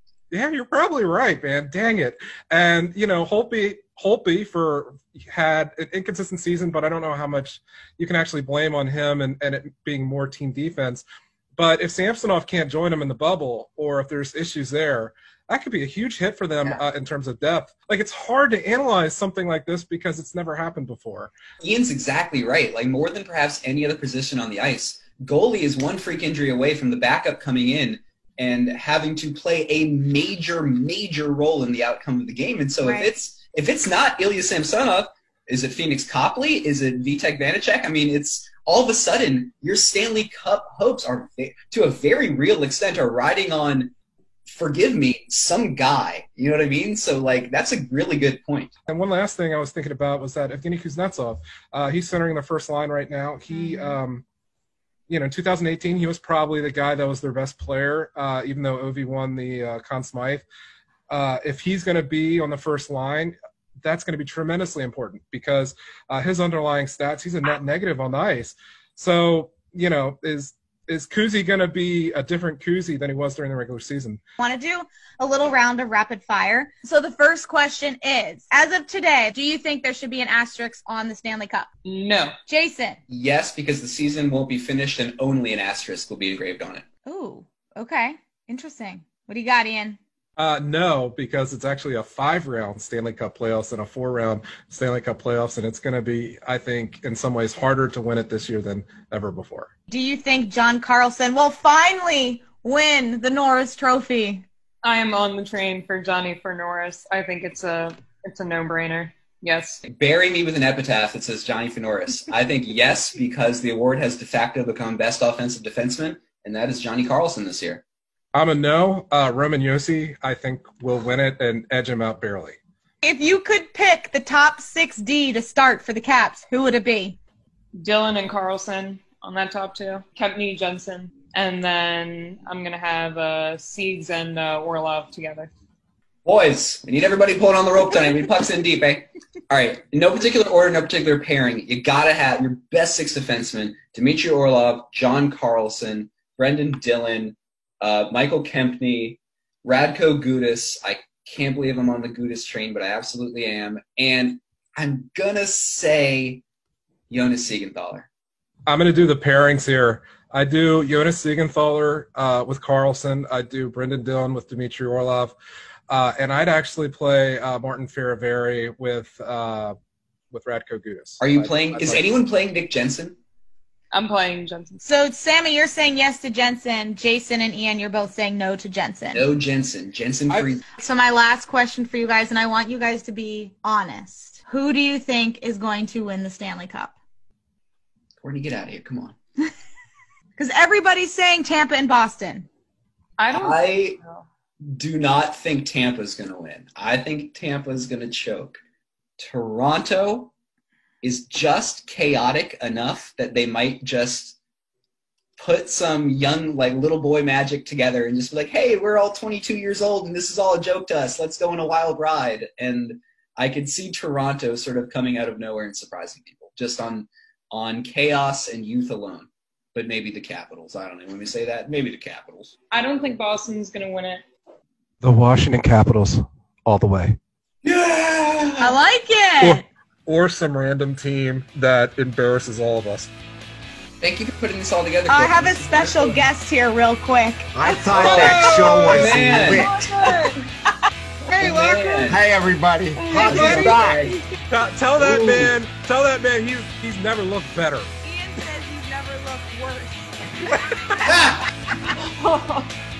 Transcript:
yeah, you're probably right, man. Dang it. And you know, Holtby Holtby for had an inconsistent season, but I don't know how much you can actually blame on him and, and it being more team defense. But if Samsonov can't join him in the bubble, or if there's issues there, that could be a huge hit for them yeah. uh, in terms of depth. Like it's hard to analyze something like this because it's never happened before. Ian's exactly right. Like more than perhaps any other position on the ice, goalie is one freak injury away from the backup coming in and having to play a major, major role in the outcome of the game. And so right. if it's if it's not Ilya Samsonov, is it Pheonix Copley? Is it Vitek Vanecek? I mean, it's all of a sudden your Stanley Cup hopes are to a very real extent are riding on forgive me, some guy. You know what I mean? So like that's a really good point. And one last thing I was thinking about was that Evgeny Kuznetsov, uh, he's centering the first line right now. He, mm-hmm. um, you know, in 2018 he was probably the guy that was their best player, uh, even though Ovi won the uh, Conn Smythe uh, if he's going to be on the first line, that's going to be tremendously important because uh, his underlying stats, he's a net negative on the ice. So, you know, is is Kuzi going to be a different Kuzi than he was during the regular season? Want to do a little round of rapid fire. So the first question is, as of today, do you think there should be an asterisk on the Stanley Cup? No. Jason? Yes, because the season won't be finished and only an asterisk will be engraved on it. Ooh, okay. Interesting. What do you got, Ian? Uh, no, because it's actually a five round Stanley Cup playoffs and a four round Stanley Cup playoffs, and it's going to be, I think, in some ways harder to win it this year than ever before. Do you think John Carlson will finally win the Norris Trophy? I am on the train for Johnny for Norris. I think it's a it's a no brainer. Yes. Bury me with an epitaph that says Johnny Norris. I think yes, because the award has de facto become best offensive defenseman, and that is Johnny Carlson this year. I'm a no. Uh, Roman Josi, I think, will win it and edge him out barely. If you could pick the top 6D to start for the Caps, who would it be? Dillon and Carlson on that top two. Kempny, Jensen. And then I'm going to have uh, Seeds and uh, Orlov together. Boys, we need everybody pulling on the rope tonight. We pucks in deep, eh? All right. In no particular order, no particular pairing, you got to have your best six defensemen Dmitry Orlov, John Carlson, Brendan Dillon, uh, Michael Kempny, Radko Gudas. I can't believe I'm on the Gudas train, but I absolutely am. And I'm gonna say Jonas Siegenthaler. I'm gonna do the pairings here. I do Jonas Siegenthaler uh, with Carlson. I do Brendan Dillon with Dmitry Orlov. Uh, and I'd actually play uh, Martin Fehervary with uh, with Radko Gudas. Are you playing? I'd, is like anyone playing Nick Jensen? I'm playing Jensen. So, Sammi, you're saying yes to Jensen. Jason and Ian, you're both saying no to Jensen. No Jensen. Jensen I- free. So, my last question for you guys, and I want you guys to be honest. Who do you think is going to win the Stanley Cup? Courtney, get out of here. Come on. Because everybody's saying Tampa and Boston. I don't I know. do not think Tampa's going to win. I think Tampa's going to choke. Toronto is just chaotic enough that they might just put some young, like little boy magic together and just be like, hey, we're all 22 years old and this is all a joke to us. Let's go on a wild ride. And I could see Toronto sort of coming out of nowhere and surprising people just on on chaos and youth alone. But maybe the Capitals. I don't know. When we say that, maybe the Capitals. I don't think Boston's going to win it. The Washington Capitals, all the way. Yeah! I like it. Or some random team that embarrasses all of us. Thank you for putting this all together. I have a special wonderful. guest here, real quick. I thought that oh, show was man. lit. Hey, Oh, Walker. Hey, everybody. How's buddy. it back? Tell, tell that Ooh. man, tell that man he's he's never looked better. Ian says he's never looked worse.